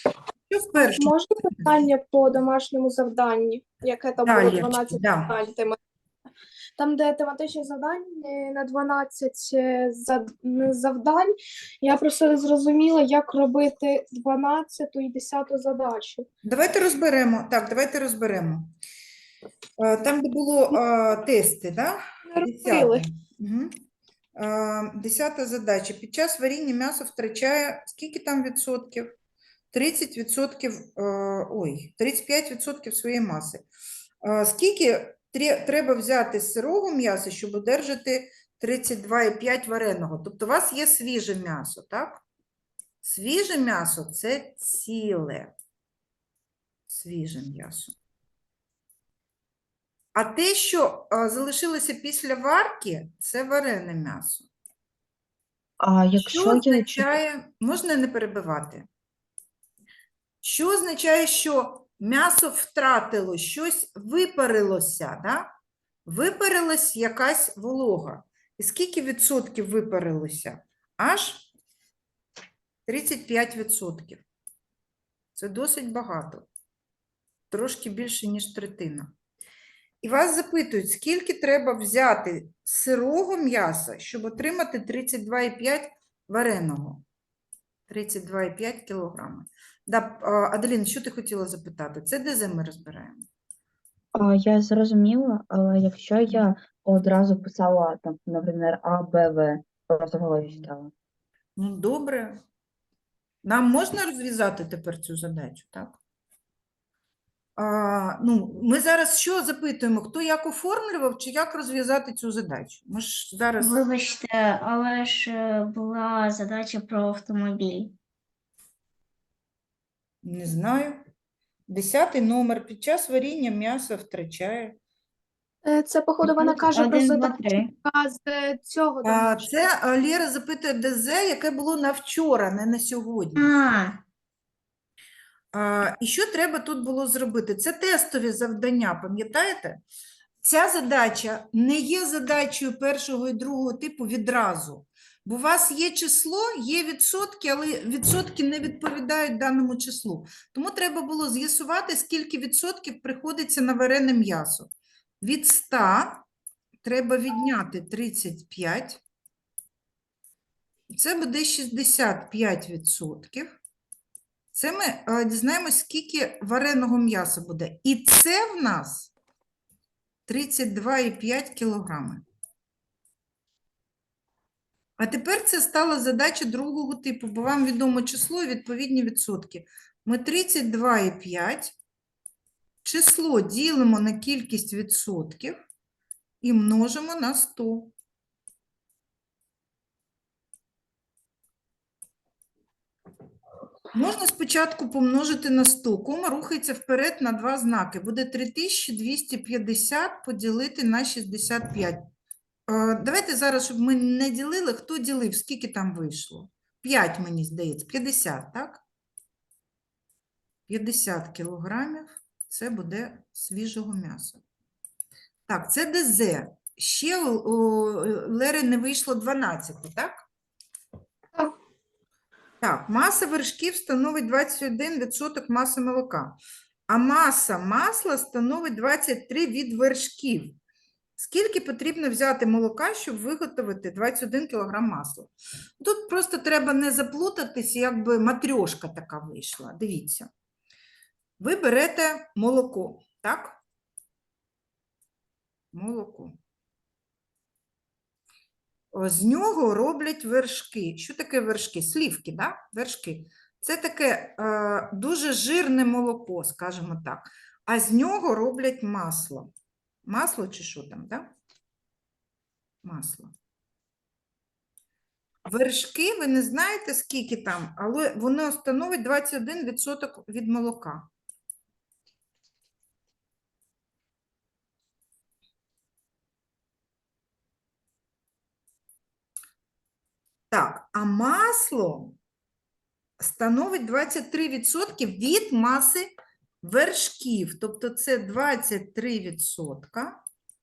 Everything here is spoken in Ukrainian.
Що в першому? Можна питання по домашньому завданні, яке там Да, було Лєвчик, 12 да. завдань Там, де тематичні завдання на 12 е, завдань, я просто не зрозуміла, як робити 12 і 10 задачу. Давайте розберемо. Так, давайте розберемо. Е, Там, де було е, тести, да? Не робили. Угу. Десята задача. Під час варіння м'ясо втрачає скільки там відсотків? 30 відсотків, е, ой, 35 відсотків своєї маси. Е, Скільки треба взяти з сирого м'яса, щоб одержати 32,5 вареного? Тобто у вас є свіже м'ясо, так? Свіже м'ясо – це ціле. Свіже м'ясо. А те, що а, залишилося після варки, це варене м'ясо. А Що якщо я означає, можна не перебивати? Що означає, що м'ясо втратило, щось випарилося, да? Випарилась якась волога. І скільки відсотків випарилося? Аж 35 відсотків. Це досить багато. Трошки більше, ніж третина. І вас запитують, скільки треба взяти сирого м'яса, щоб отримати 32,5 вареного. 32,5 кілограми. Да, Аделін, що ти хотіла запитати? Це ДЗ ми розбираємо. я зрозуміла, але якщо я одразу писала там, наприклад, А, Б, В, просто в голові читала. Ну, добре. Нам можна розв'язати тепер цю задачу, так? А, ну, ми зараз що запитуємо? Хто як оформлював чи як розв'язати цю задачу? Ми ж зараз. Вибачте, але ж була задача про автомобіль. Не знаю. Десятий номер. Під час варіння м'ясо втрачає. Е, Це, походу, вона каже про три. з е, цього А, це Лєра запитує ДЗ, яке було на вчора, не на сьогодні. А, І що треба тут було зробити? Це тестові завдання, пам'ятаєте? Ця задача не є задачею першого і другого типу відразу. Бо у вас є число, є відсотки, але відсотки не відповідають даному числу. Тому треба було з'ясувати, скільки відсотків приходиться на варене м'ясо. Від 100 треба відняти 35. Це буде 65 відсотків. Це ми е, дізнаємось, скільки вареного м'яса буде. І це в нас 32,5 кілограми. А тепер це стала задача другого типу, бо вам відомо число і відповідні відсотки. Ми 32,5 число ділимо на кількість відсотків і множимо на 100. Можна спочатку помножити на 100. Кома рухається вперед на два знаки. Буде 3250 поділити на 65. Е, Давайте зараз, щоб ми не ділили, хто ділив, скільки там вийшло? 5, мені здається, 50, так? 50 кілограмів це буде свіжого м'яса. Так, це ДЗ. Ще у Лери не вийшло 12, так? Так. Так, маса вершків становить 21% маси молока, а маса масла становить 23 від вершків. Скільки потрібно взяти молока, щоб виготовити 21 кг масла? Тут просто треба не заплутатись, якби матрьошка така вийшла. Дивіться. Ви берете молоко, так? Молоко. З нього роблять вершки. Що таке вершки? Слівки, да? Вершки. Це таке е, дуже жирне молоко, скажімо так. А з нього роблять масло. Масло чи що там, да? Масло. Вершки, ви не знаєте, скільки там, але воно становить 21% від молока. Так, а масло становить 23% від маси вершків. Тобто це 23%